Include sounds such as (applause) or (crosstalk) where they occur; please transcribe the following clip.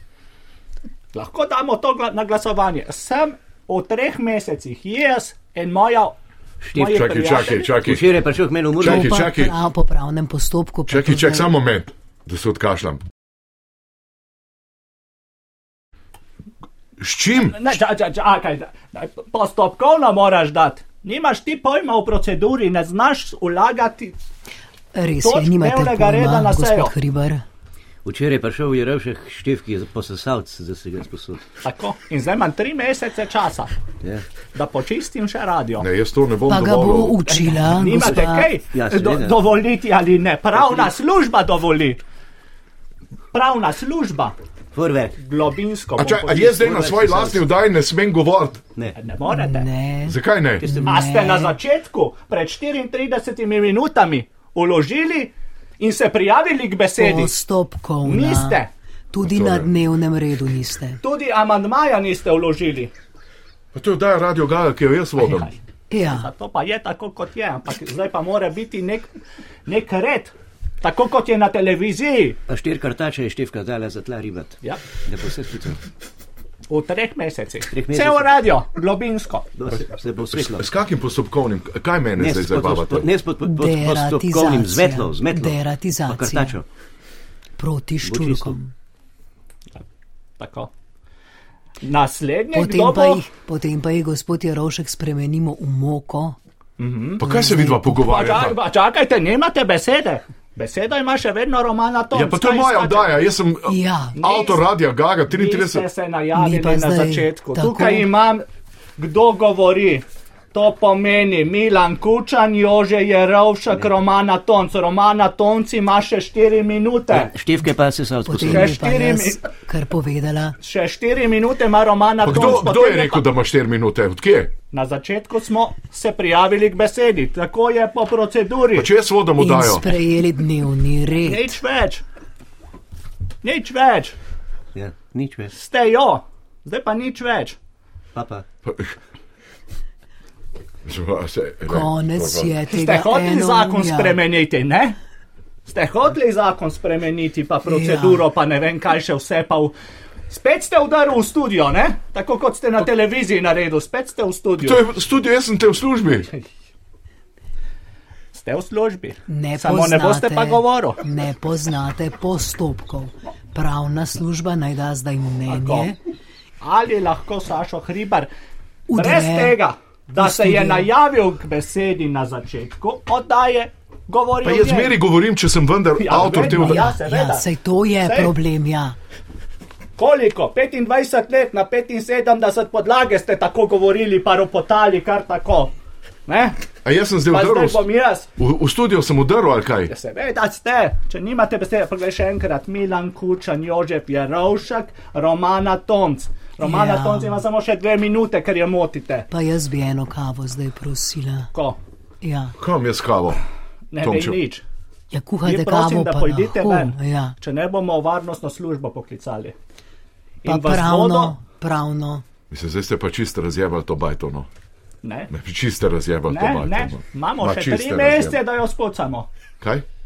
Lahko damo to gla na glasovanje. Sem v treh mesecih, jaz in moja. moji Čakaj, čakaj, prijatelji. čakaj. Včeraj je prišel k meni v Mursko. Čakaj, To pa čakaj. prav- Po pravnem postopku. pa Čakaj, to čakaj, zdaj- samo moment, da se odkašljam. S čim? Ne, ča- ča- čakaj, da- daj, postopkovno moraš dati. Nimaš ti pojma o proceduri, ne znaš vlagati. Res je, točk nimate dnevnega reda na pojma, sejo. gospod Hribar. Včeraj je prišel Jerovšek števki posesalc, da se ga sposod. Tako. In zdaj imam tri mesece časa, Ja. da počistim še radio. Ne, jaz to ne bom Pa ga bo dovolil. učila, (laughs) Nimate gospa. kaj Ja, do, seveda. dovoliti ali ne? Pravna služba dovoli. Pravna služba, Forver, globinsko. A bom čakaj, a povedal. jaz zdaj na svoji lastni vdaji ne smem govoriti? ne. Ne morete. Ne, Zakaj ne? A ste na začetku, pred 34 minutami, uložili in se prijavili k besedi? postopkovno. Niste. Tudi Torej. na dnevnem redu niste. Tudi amandmaja niste uložili. Pa to je vdaja Radio Gaga, ki jo jaz vodim. Aj, Ja, To pa je tako, kot je, ampak zdaj pa mora biti nek, nek red, tako kot je na televiziji. Pa štir kartače je števka dala za tla ribat. Ja. Da bo vse svetlo. V treh mesecih. Treh mesecih. Cel radio, globinsko. Da se, se bo S, svetlo. s kakim postopkovnim, kaj mene zdaj zabavate? ne s pod, pod, pod Deratizacija. postopkovnim zvetlo, zmetlo. Deratizacija. Pa kartačo. proti ščurkom. Tako. Naslednje, Potem kdo pa, bo? jih, potem pa jih gospod Jarošek spremenimo v moko. Mhm. Mhm. Pa kaj se vidva Pa čak- pogovarjata? pa Čakajte, nemate besede. Besedo ima še vedno Romana Tomska. Ja, pa to je moja vdaja, jaz sem eh, Ja. avtor Radio Gaga Vi ste 33. se najavili Mi pa na zdaj začetku. tako. Tukaj imam, kdo govori. To pomeni Milan Kučan, Jože Jerovšek, Romana Tonc. Romana Tonc ima še 4 minute. Števke pa se sam Potem sposod. Še je pa štiri jaz kar povedala. Še 4 minute ima Romana Pa Tonc. kdo, kdo potem je pa- rekel, da imaš 4 minute? Odkje? Na začetku smo se prijavili k besedi. Tako je po proceduri. Pa če jaz vodim In vdajo? sprejeli dnevni red. Nič več. Nič več. Ja, nič več. Ste jo. Zdaj pa nič več. Papa. Konec je Ste tega. ja. hoteli zakon enomija. spremeniti, ne? Ste hoteli zakon spremeniti, pa proceduro, ja. pa ne vem kaj še vse. Pa v... Spet ste udarili v studio, ne? Tako kot ste na televiziji naredili, spet ste v studiu. To je studio, jaz sem te v službi. (laughs) Ste v službi. Ne (laughs) Samo ne boste pa govoril. (laughs) Ne poznate postopkov. Pravna služba naj da zdaj mnenje. Ali lahko Sašo Hribar, Udre brez tega, da v se je studio. najavil k besedi na začetku oddaje, govori Pa o jaz njej? zmeri govorim, če sem vendar Ja, avtor te vedno, oddaje. ja. Ja, seveda. ja, sej to je Sej. problem, ja. Koliko? 25 let na 75 podlage ste tako govorili, pa ropotali kar tako. Ne? A jaz sem zdaj Pa zdaj udaril. bom jaz. V, v studio sem udaril ali kaj? Ja, seveda ste, če nimate besede, poglej še enkrat, Milan Kučan, Jožef Jarovšek, Romana Tomc. Romana ja. Ja. Tomc ima samo še dve minute, ker jo motite. Pa jaz bi eno kavo zdaj prosila. Ko? Ja, Kam jaz kavo? Ne Tomčev. vem nič. ja Vi kuhajte prosim, kavo, da pa pojdite ven, lahko. Ja. če ne bomo varnostno službo poklicali. Pa In vas bodo- pravno, pravno. Mislim, zdaj ste pa čisto razjebali to bajtono. Ne, Ne, čisto razjebali to ne, bajtono. ne. imamo Ma, še čisto tri razjebali. mesece, da jo spucamo. Kaj?